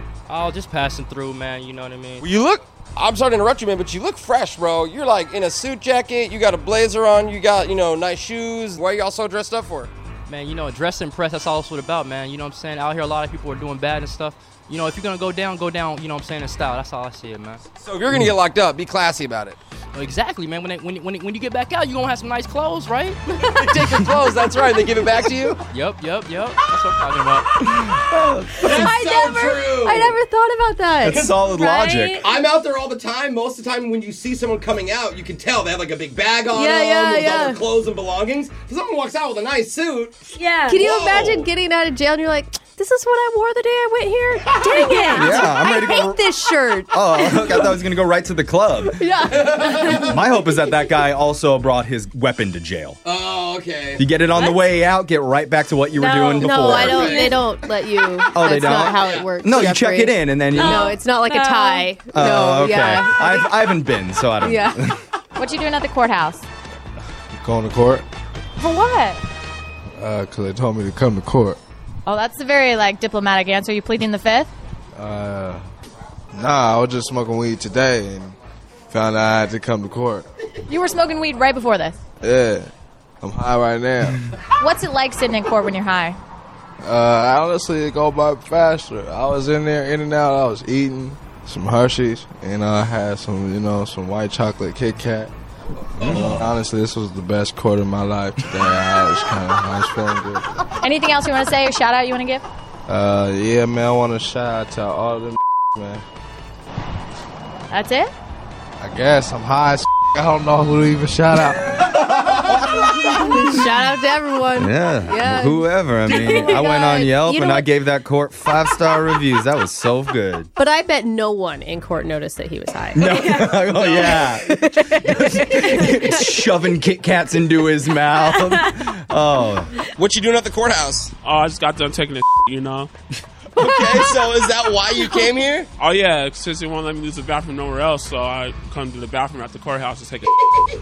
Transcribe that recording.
Oh, just passing through, man. You know what I mean? You look. I'm sorry to interrupt you, man, but you look fresh, bro. You're like in a suit jacket. You got a blazer on. You got you know nice shoes. Why y'all so dressed up for? Man, you know, dress and press, that's all it's about, man. You know what I'm saying? Out here, a lot of people are doing bad and stuff. You know, if you're going to go down, go down, you know what I'm saying, in style. That's all I see it, man. So if you're gonna get locked up, be classy about it. Exactly, man. When, it, when, it- when, it- when you get back out, you're going to have some nice clothes, right? Take your clothes. That's right. They give it back to you. yep, yep, yep. That's what I'm talking about. I so never, true. I never thought about that. That's solid logic. Right? I'm out there all the time. Most of the time, when you see someone coming out, you can tell they have like a big bag on Yeah, them yeah, with all yeah. their clothes and belongings. If someone walks out with a nice suit, Yeah. Can you Whoa. imagine getting out of jail and you're like, this is what I wore the day I went here? Dang it. Yeah, I'm ready to I go- hate this shirt. Oh, I thought I was going to go right to the club. Yeah. My hope is that that guy also brought his weapon to jail. oh okay. You get it on the way out, get right back to what you were doing before. no, I don't. They don't let you. Oh, they That's not don't? how it works. No, you Jeffrey. check it in and then you. Oh. No, it's not like No. a tie. Oh, no, okay. yeah. I've, I haven't been, so I don't Yeah. What you doing at the courthouse? Going to court For what? because they told me to come to court. Oh, that's a very like diplomatic answer. You pleading the fifth? Uh, nah, I was just smoking weed today and found out I had to come to court. You were smoking weed right before this. Yeah, I'm high right now. What's it like sitting in court when you're high? Uh, honestly, it go by faster. I was in there, in and out. I was eating some Hershey's and I had some, you know, some white chocolate Kit Kat. You know, Uh-huh. honestly, this was the best court of my life today. I was kind of, I was feeling good. Anything else you want to say? A shout out you want to give? Uh, yeah, man, I want to shout out to all them man. That's it. I guess I'm high as I don't know who to even shout out. Shout out to everyone. Yeah. Yeah. Whoever. I mean, I went on God. Yelp You know and I what- gave that court five star reviews. That was so good. But I bet no one in court noticed that he was high. oh, yeah. Shoving Kit Kats into his mouth. Oh. What you doing at the courthouse? Oh, I just got done taking a you know. Okay, so is that why you came here? Oh yeah, since they won't let me use the bathroom nowhere else, so I come to the bathroom at the courthouse to take a.